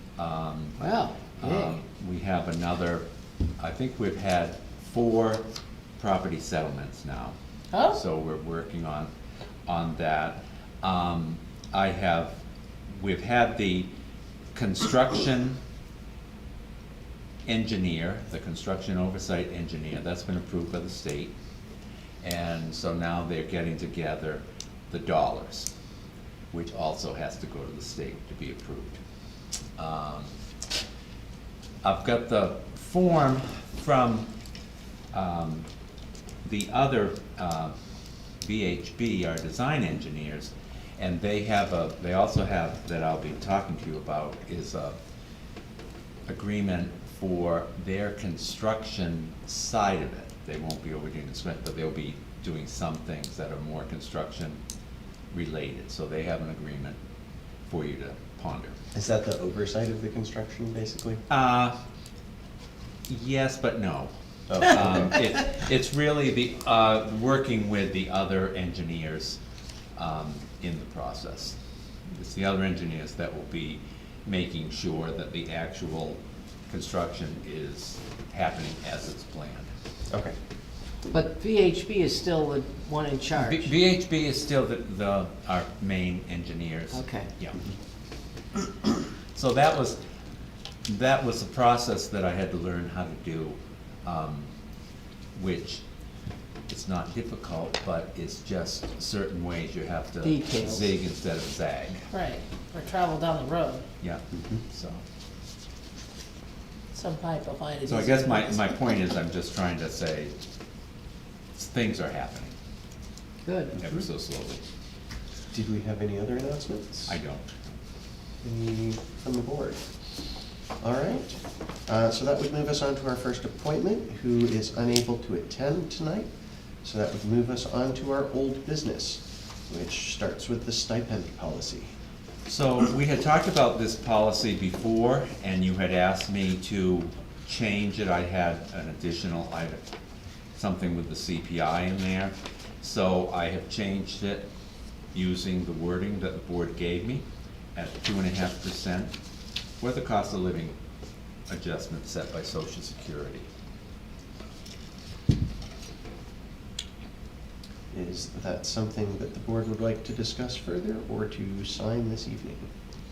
Um, Well, Um, hey, We have another, I think we've had four property settlements now. Oh. So we're working on, on that. Um, I have, we've had the construction engineer, the construction oversight engineer, that's been approved by the state. And so now they're getting together the dollars, which also has to go to the state to be approved. Um, I've got the form from um, the other uh, VHB, our design engineers, and they have a, they also have, that I'll be talking to you about, is a agreement for their construction side of it. They won't be overdoing the cement, but they'll be doing some things that are more construction related. So they have an agreement for you to ponder. Is that the oversight of the construction, basically? Uh, yes, but no. Oh, Um, okay. it, it's really the, uh, working with the other engineers, um, in the process. It's the other engineers that will be making sure that the actual construction is happening as it's planned. Okay. but VHB is still the one in B- charge. VHB is still the, the, our main engineers. Okay. Yeah. So that was, that was the process that I had to learn how to do, um, which it's not difficult, but it's just certain ways you have to Details. zig instead of zag. Right, or travel down the road, Yeah, so, some pipe will find it. so I easier guess my, than my this. point is I'm just trying to say, things are happening Good. ever so slowly. Did we have any other announcements? I don't. Any from the board? All right, Uh, so that would move us on to our first appointment, who is unable to attend tonight. So that would move us on to our old business, which starts with the stipend policy. So we had talked about this policy before, and you had asked me to change it. I had an additional item, something with the CPI in there. So I have changed it using the wording that the board gave me at two and a half percent for the cost of living adjustment set by social security. Is that something that the board would like to discuss further or to sign this evening?